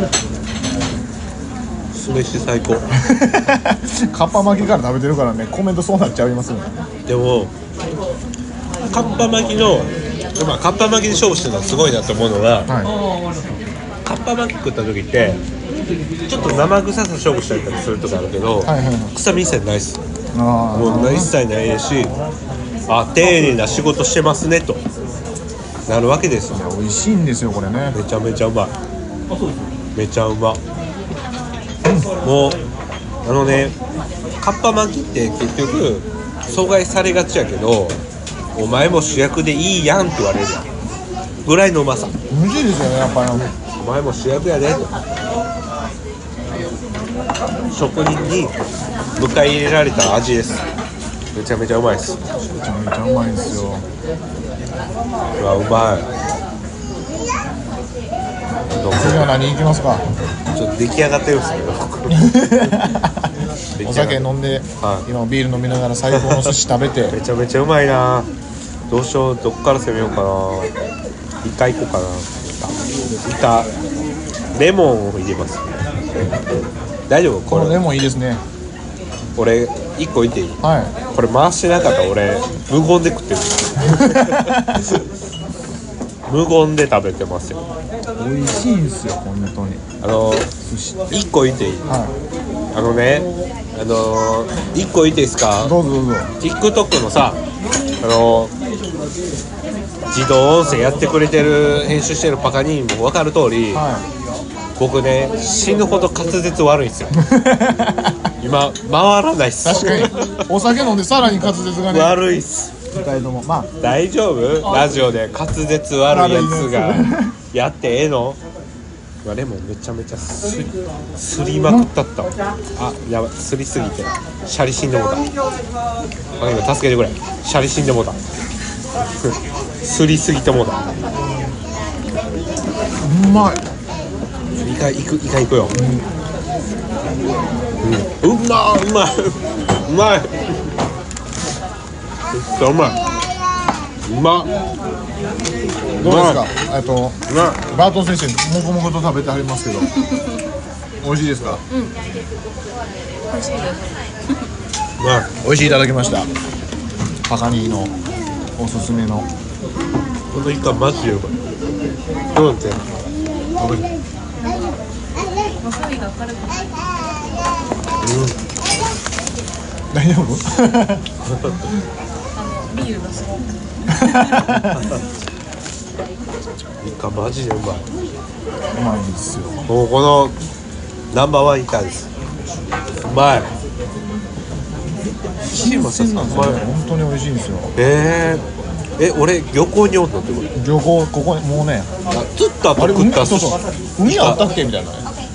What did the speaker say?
酢飯最高。カッパ巻きから食べてるからねコメントそうなっちゃいますよねでもカッパ巻きのまあカッパ巻きで勝負してるのはすごいなと思うのははカッパ巻き食った時ってちょっと生臭さ勝負したりするとかあるけど、いはいはいはい。臭み一切ないっす。あもう一切ないしあ丁寧な仕事してますねと。なるわけですよ。あ美味しいんですよこれね。めちゃめちゃうまい。めちゃうまもうあのねカッパ巻きって結局阻害されがちやけどお前も主役でいいやんって言われるやん。ぐらいのうまさ。美味しいですよねやっぱり。めお前も主役やで。と職人に迎え入れられた味です。めちゃめちゃうまいです。ちゃめちゃうまいんですよ。うわうまいどうも次は何行きますか？ちょっと出来上がってるんですけど。お酒飲んで、はい。今ビール飲みながら最高の寿司食べて。めちゃめちゃうまいな。どうしようどっから攻めようかな。イカ行こうかな。イカレモンを入れます。大丈夫？これ。レモンいいですね。俺1個いっていい？はこれ回してなかったら俺無言で食ってる無言で食べてますよ。い美味しいんですよ本当に。あの寿司1個いっていい？はあのねあの1個いいですか？いどうぞどうぞ。TikTok のさあの自動音声やってくれてる編集してるパカにも分かる通り、は僕ね死ぬほど滑舌悪いんですよ。今回らないっす。い確かに。お酒飲んでさらに滑舌がね。悪いっす二人とも。まあ。大丈夫？ラジオで滑舌悪いやつがやってええの？まあレモンめちゃめちゃすりすりまくったった。わあやばい。すりすぎて。シャリ死んでもうた。あ今助けてくれ。シャリ死んでもうた。すりすぎてもうた。うまい。イカ行くイカ行くよ。うん、うまいうまい。うまいちゃうまい。うまっ。どうですか？えっとうまい。バートン選手もこもこと食べてはりますけど。美味しいですか？美味しいでまい。美味しいいただきました。パカニーのおすすめの。このイカマジでうまい。どうなってんの？わさびが軽く大丈夫？ビールがすごく。イカマジでうまい。うまいんですよ。もうこのナンバーワンイカです。うまい。新鮮なんですよね。うまい。本当に美味しいんですよ。えー、え俺漁港におんのってこと？旅行ここにもうね。あ釣った後あれ海食った寿そうそう。司海あったっけみたいなね。